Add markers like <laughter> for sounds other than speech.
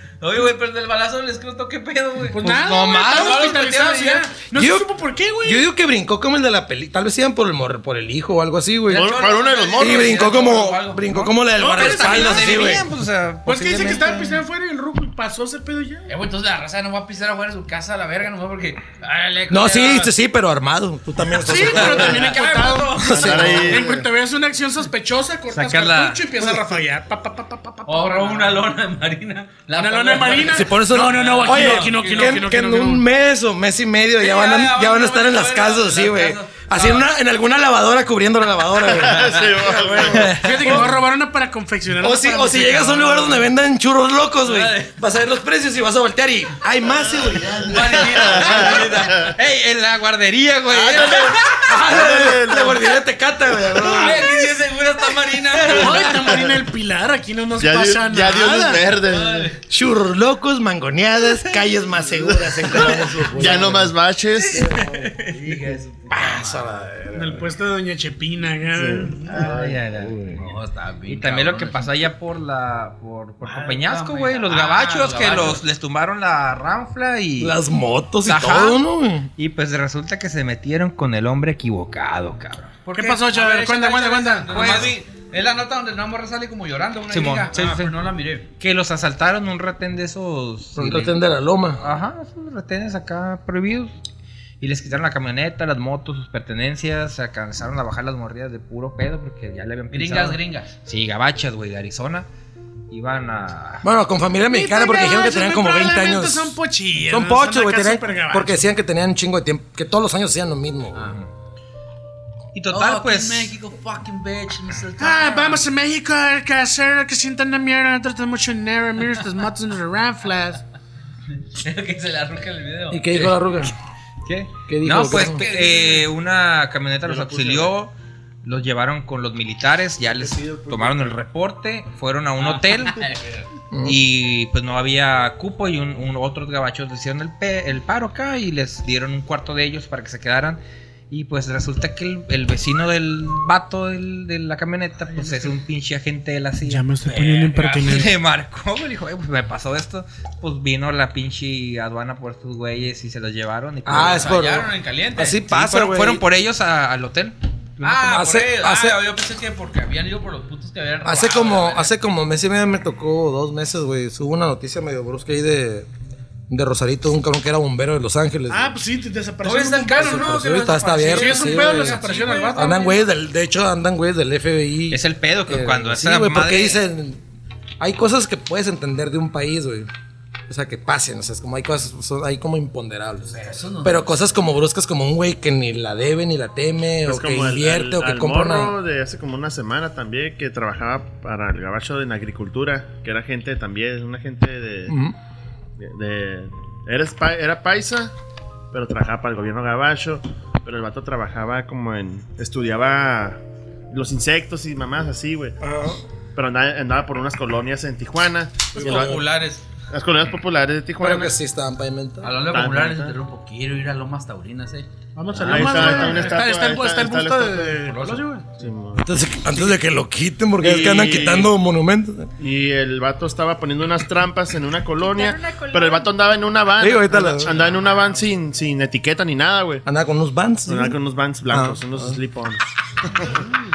Oye, güey, pero del balazo del escroto, ¿qué pedo, güey? Pues nada, no güey, mames, estaba güey, hospitalizado metieron ya. ya. No Yo- se supo por qué, Yo güey. digo que brincó como el de la peli. Tal vez iban por el, mor- por el hijo o algo así, güey. Por- para uno de los Y morros. brincó o como, algo, brincó ¿no? como la del No, pero guardaespaldas, también así, lo güey. Bien, pues, o sea, Pues que dice que estaba posiblemente. pisando afuera y el ruco y pasó ese pedo ya. Eh, güey, entonces la raza no va a pisar afuera de su casa a la verga, nomás porque. Árale, No, sí, culero. sí, sí, pero armado. Tú también estás Sí, armado. pero <laughs> también hay que Ay, matarlo. puto. Andar ahí. En cuanto veas una acción sospechosa, cortas Sacarla. cartucho y empiezas a rafallar. Pa, pa, pa, pa, pa, pa, O pa. roba una lona de marina. La Una lona de marina. Oh, Si pones una- No, no, no, aquí Oye, no, aquí no, aquí no, que, aquí no, que aquí en no, aquí un no. mes o mes y medio ya Sí, van ya, a, ya van a ya van estar a en las ver, casas, en sí, las güey. casas. Así en, una, en alguna lavadora cubriendo la lavadora, güey. <laughs> <laughs> Sí, güey. Fíjate que me voy a robar una para confeccionar. O una si, para o si mi llegas a un lugar secadora. donde vendan churros locos, güey. Vale. Vas a ver los precios y vas a voltear y hay más, sí, <laughs> güey. <laughs> <laughs> Marinita. Ey, en la guardería, güey. Ah, La guardería te cata, Ay, güey. aquí sí segura está marina. Ay, también el pilar, aquí no nos Ya dio, pasa ya nada. dio luz verde. Churros locos, mangoneadas, calles más seguras. en Colombia. Ya no más baches. En el puesto de Doña Chepina, acá. Ay, ay, ay. No, está bien, Y también lo que cabrón. pasó allá por la por, por Ah, Peñasco, no, güey, mira. los Ah, gabachos los que gabachos. los les tumbaron la ranfla y Las motos y Ajá. todo, ¿no, güey? y pues resulta que se metieron con el hombre equivocado, cabrón. ¿Por ¿Qué pasó, Chava? A ver, Cuenta, échale, cuenta, échale. cuenta. Nomás vi- Es la nota donde una morra sale como llorando, una Simón, gringa. sí, Ah, sí. pero no la miré. Que los asaltaron un retén de esos Son y le- retén de la loma. Ajá, esos retenes acá prohibidos. Y les quitaron la camioneta, las motos, sus pertenencias, se alcanzaron a bajar las mordidas de puro pedo porque ya le habían Gringas, pensado. gringas. Sí, gabachas, güey, de Arizona. Iban a Bueno, con familia mexicana pues porque dijeron que tenían como 20 años. Son pochillas. Son pochos, güey. acá tenían- supergabachos. Porque decían que tenían un chingo de tiempo. Que todos los años hacían lo mismo. güey. Y total, Oh, aquí en pues México, fucking bitch. Mr. Ah, Trump. vamos a México a que hacer que sientan la mierda, tratan mucho dinero, mira estas motos en los ranflas. que se le arruca el video. ¿Y qué dijo la ruga? ¿Qué? ¿Qué dijo? No, ¿Qué pues pasó? que, eh, una camioneta los auxilió, los llevaron con los militares, ya les tomaron el reporte, fueron a un Ah. <laughs> hotel <laughs> y pues no había cupo y un, un- otros gabachos les hicieron el, pe- el paro acá y les dieron un cuarto de ellos para que se quedaran. Y pues resulta que el, el vecino del vato del- de la camioneta pues es un pinche agente de la CIA. <laughs> me estoy poniendo impertinente. Le marcó, me dijo, "Ey, pues me pasó esto. Pues vino la pinche aduana por estos güeyes y se los llevaron. Y Ah, pues, es por. Fallaron en caliente. Así Sí, pasa, fueron, güey. fueron por ellos a- al hotel. Ah, Hace- por eso. Ah, hace- yo pensé que porque habían ido por los putos que habían Hace robado, como, la hace como mes y medio me tocó dos meses, güey. Hubo una noticia medio brusca ahí de, de Rosarito, un cabrón que era bombero de Los Ángeles. Ah, güey. pues sí, te desapareció. Todavía está en caro, ¿no? Pues ahorita está Sí, abierto. es un sí, pedo, güey. lo desapareció al vato. Andan güeyes del, de hecho andan güeyes del FBI. Es el pedo que Eh, Pues cuando sí, esa güey, porque madre- dicen hay cosas que puedes entender de un país, güey. O sea, que pasen, o sea, es como hay cosas son hay como imponderables. Pero, eso no- cosas como bruscas como un güey que ni la debe ni la teme Pues o que como el- invierte al- o que al compra morro una de hace como una semana también que trabajaba para el gabacho en agricultura, que era gente también, una gente de... Ujú. de- de- era, espa- era paisa, pero trabajaba para el gobierno gabacho, pero el vato trabajaba como en... estudiaba los insectos y mamás así, güey. Pero andaba, andaba por unas colonias en Tijuana. y el verga. vato- Populares. las colonias populares de Tijuana. Pero que sí estaban pavimentadas. Hablando de Tan, populares, tan. interrumpo. Quiero ir a Lomas Taurinas, eh. Vamos a a la Ahí está, madre. está una Está, está, el- estatua, está el está la busto estatua de. de Colosio. Colosio, güey. Sí, mo. Antes de, que- antes de que lo quiten, porque es que andan Y- quitando monumentos. eh. Y el vato estaba poniendo unas trampas en una colonia. Pero el vato andaba en una van. Sí, ahorita la- Andaba en una van sin, sin etiqueta ni nada, güey. <laughs> Andaba con unos vans. ¿sí? Andaba con unos vans blancos, Ah. unos slip-ons.